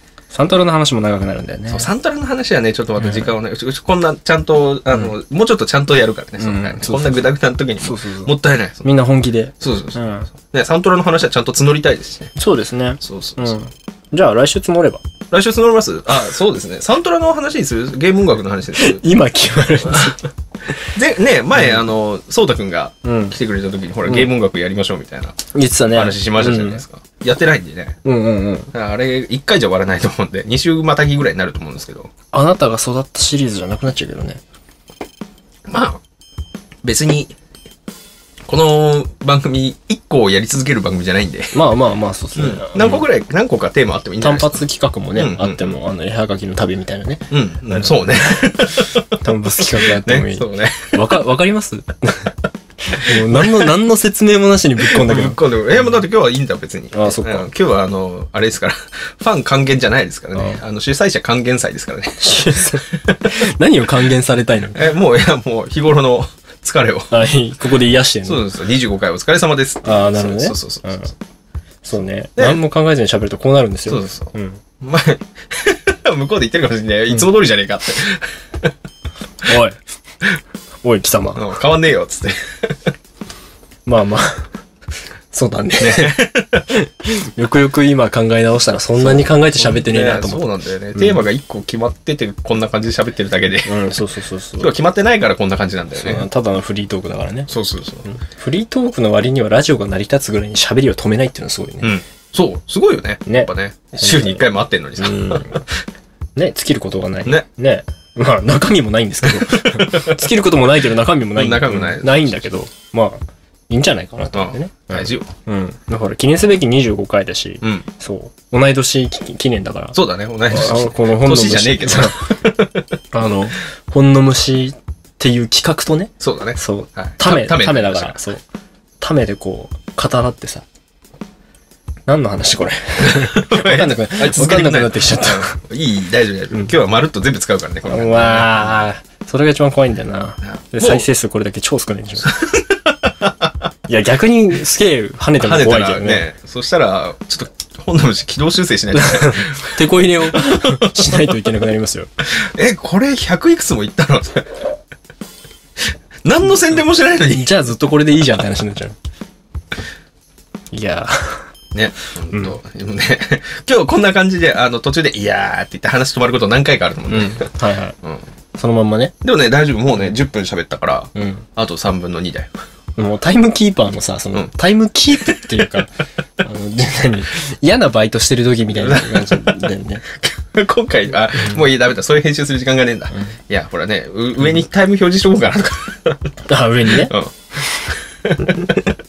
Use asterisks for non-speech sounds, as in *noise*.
サントラの話も長くなるんだよね。そうサントラの話はね、ちょっとまた時間をね、うちうちこんなちゃんと、あの、もうちょっとちゃんとやるからね、その回うんそうこんなグダグダの時にそうそうそもうもったいない。そうみんな本気で。そうそうそうう。ん。ね、サントラの話はちゃんと募りたいですしね。そうですね。そうそううそう。ん。じゃあ、来週積もれば。来週募りますあ、そうですね。サントラの話にするゲーム音楽の話にする今決まる。で、ね、前、あの、そうたくんがうん来。てくれた時に、ほら、ゲーム音楽やりましょうみたいな実はね。話しましたじゃないですか。やってないんでね。うんうんうんうん。だからあれ、一回じゃ終わらないと思うんで、二週またぎぐらいになると思うんですけど、あなたが育ったシリーズじゃなくなっちゃうけどね。まあ、別に、この番組、一個をやり続ける番組じゃないんで、まあまあまあ、そうですね。何個ぐらい、何個かテーマあってもいいんじゃな単いですか。発企画もね、うんうんあっても、あの、絵はがきの旅みたいな *laughs* ね。うん、うん、そうね。単発企画があってもいね、*laughs* いそ。うね。わか、わかりますもう何 *laughs* の、何の説明もなしにぶっ込んぶだっけど。込んでもえ、もうだって今日はいいんだよ、別に。あそっかうん今日は、あの、あれですから、 *laughs* ファン還元じゃないですからね。あの、主催者還元祭ですからね。 *laughs* 何を還元されたいのえ、もう、いや、もう、日頃の疲れを。はい、ここで癒してんの。そうです。25回お疲れ様ですって。あーなるほどねそうそうそうそう。そうね。何も考えずに喋るとこうなるんですよ。そうそうそん。前、 *laughs* 向こうで言ってるかもしれない。いつも通りじゃねえかって。 *laughs* おい。おい、貴様。あの変わんねえよ、つって。まあ *laughs* まあ。そうだね。 *laughs* よくよく今考え直したらそんなに考えて喋ってねえなと思って。そうなんだよね。テーマが1個決まってて、こんな感じで喋ってるだけで。今うん、そうそうそうそ日はう。決まってないからこんな感じなんだよね。ただのフリートークだからね。そうそうそう。うフリートークの割にはラジオが成り立つぐらいに喋りを止めないっていうのはすごいね。ん。そう、すごいよね。ねやっぱね。週に1回も会ってんのにさ。うんね、尽きることがない。ね。まあ、中身もないんですけ *laughs* ど。尽きることもないけど、中身もない。中身もないないんだけど、まあ、いいんじゃないかなと思ってね。うん大事よ。うん。だから、記念すべき25回だし、うん。そう。同い年記記念だから。そうだね、同じあこの本の年虫。じゃねえけど。あの、本の虫っていう企画とね、そうだね。そうはい。ため、ためためだから、そう。ためでこう、語らってさ。何の話こ *laughs* れ。わ。かんなくなっわかんなくなってきちゃったいい、大丈夫、大丈夫。今日はまるっと全部使うからね、このうわー、それが一番怖いんだよな。もうで再生数これだけ超少ないんでしょ。いや、逆にすげえ跳ねても跳ね怖たいけどらね。ね、そしたら、ちょっと、本の軌道修正しないとね。手こ入れをしないといけなくなり *laughs* ますよ。え、これ100いくつもいったの何の宣伝もしないのに。じゃあずっとこれでいいじゃんって話になっちゃう。いやね。ほんと。でもね、今日こんな感じで、あの、途中で、いやーって言って話止まること何回かあると思うー。んうで。ん。はいはい。うんそのまんまね。でもね、大丈夫。もうね、10分喋ったから、うん。あと3分の2だよ。 *laughs* もうタイムキーパーのさ、そうの、んタイムキープってい *laughs* うか、あの、何嫌なバイトしてる時みたいな感じだよね。今回、あ、もういい、ダメだ。それ編集する時間がねえんだ。いや、ほらね、う上にタイム表示しとこうかなとか。あ、上にね。うん。